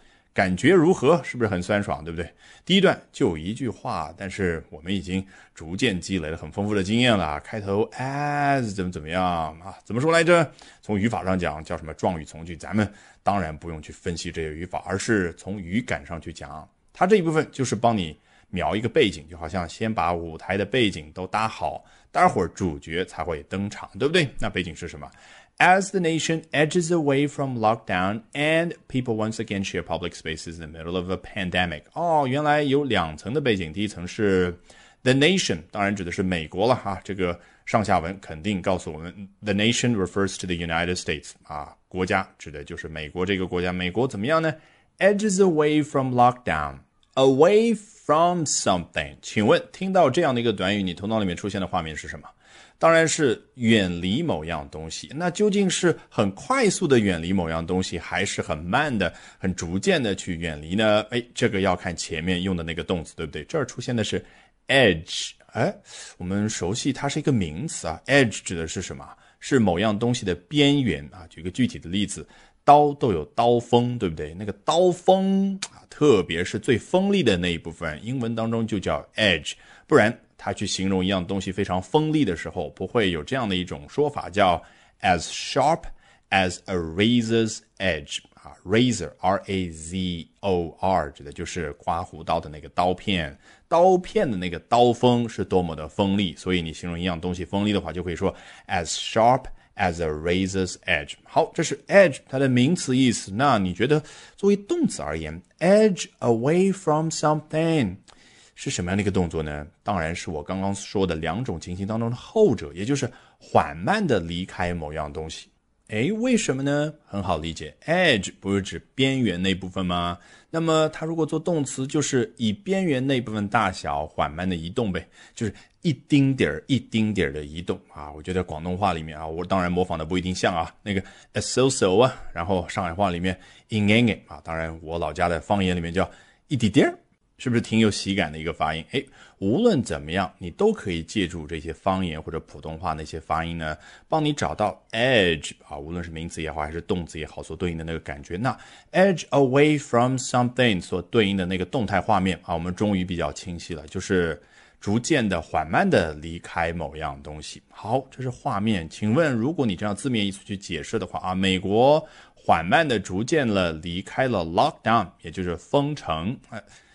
感觉如何？是不是很酸爽，对不对？第一段就一句话，但是我们已经逐渐积累了很丰富的经验了。开头 as 怎么怎么样啊？怎么说来着？从语法上讲叫什么状语从句？咱们当然不用去分析这些语法，而是从语感上去讲。它这一部分就是帮你描一个背景，就好像先把舞台的背景都搭好，待会儿主角才会登场，对不对？那背景是什么 as the nation edges away from lockdown and people once again share public spaces in the middle of a pandemic. pandemic。哦，原来有两层的背景，第一层是 the nation, 当然指的是美国了哈。这个上下文肯定告诉我们, the nation refers to the United States. 啊,国家指的就是美国这个国家,美国怎么样呢? Edges away from lockdown, away from something. something，请问听到这样的一个短语，你头脑里面出现的画面是什么？当然是远离某样东西，那究竟是很快速的远离某样东西，还是很慢的、很逐渐的去远离呢？哎，这个要看前面用的那个动词，对不对？这儿出现的是 edge，哎，我们熟悉它是一个名词啊。edge 指的是什么？是某样东西的边缘啊。举个具体的例子，刀都有刀锋，对不对？那个刀锋啊，特别是最锋利的那一部分，英文当中就叫 edge，不然。它去形容一样东西非常锋利的时候，不会有这样的一种说法，叫 as sharp as a razor's edge 啊，razor r a z o r 指的就是刮胡刀的那个刀片，刀片的那个刀锋是多么的锋利，所以你形容一样东西锋利的话，就可以说 as sharp as a razor's edge。好，这是 edge 它的名词意思。那你觉得作为动词而言，edge away from something？是什么样的一个动作呢？当然是我刚刚说的两种情形当中的后者，也就是缓慢的离开某样东西。哎，为什么呢？很好理解，edge 不是指边缘那部分吗？那么它如果做动词，就是以边缘那部分大小缓慢的移动呗，就是一丁点儿一丁点儿的移动啊。我觉得广东话里面啊，我当然模仿的不一定像啊，那个 so so 啊，然后上海话里面 in in 啊，当然我老家的方言里面叫一滴点儿。是不是挺有喜感的一个发音？哎，无论怎么样，你都可以借助这些方言或者普通话那些发音呢，帮你找到 edge 啊，无论是名词也好，还是动词也好，所对应的那个感觉。那 edge away from something 所对应的那个动态画面啊，我们终于比较清晰了，就是逐渐的、缓慢的离开某样东西。好，这是画面。请问，如果你这样字面意思去解释的话啊，美国缓慢的、逐渐了离开了 lockdown，也就是封城，哎。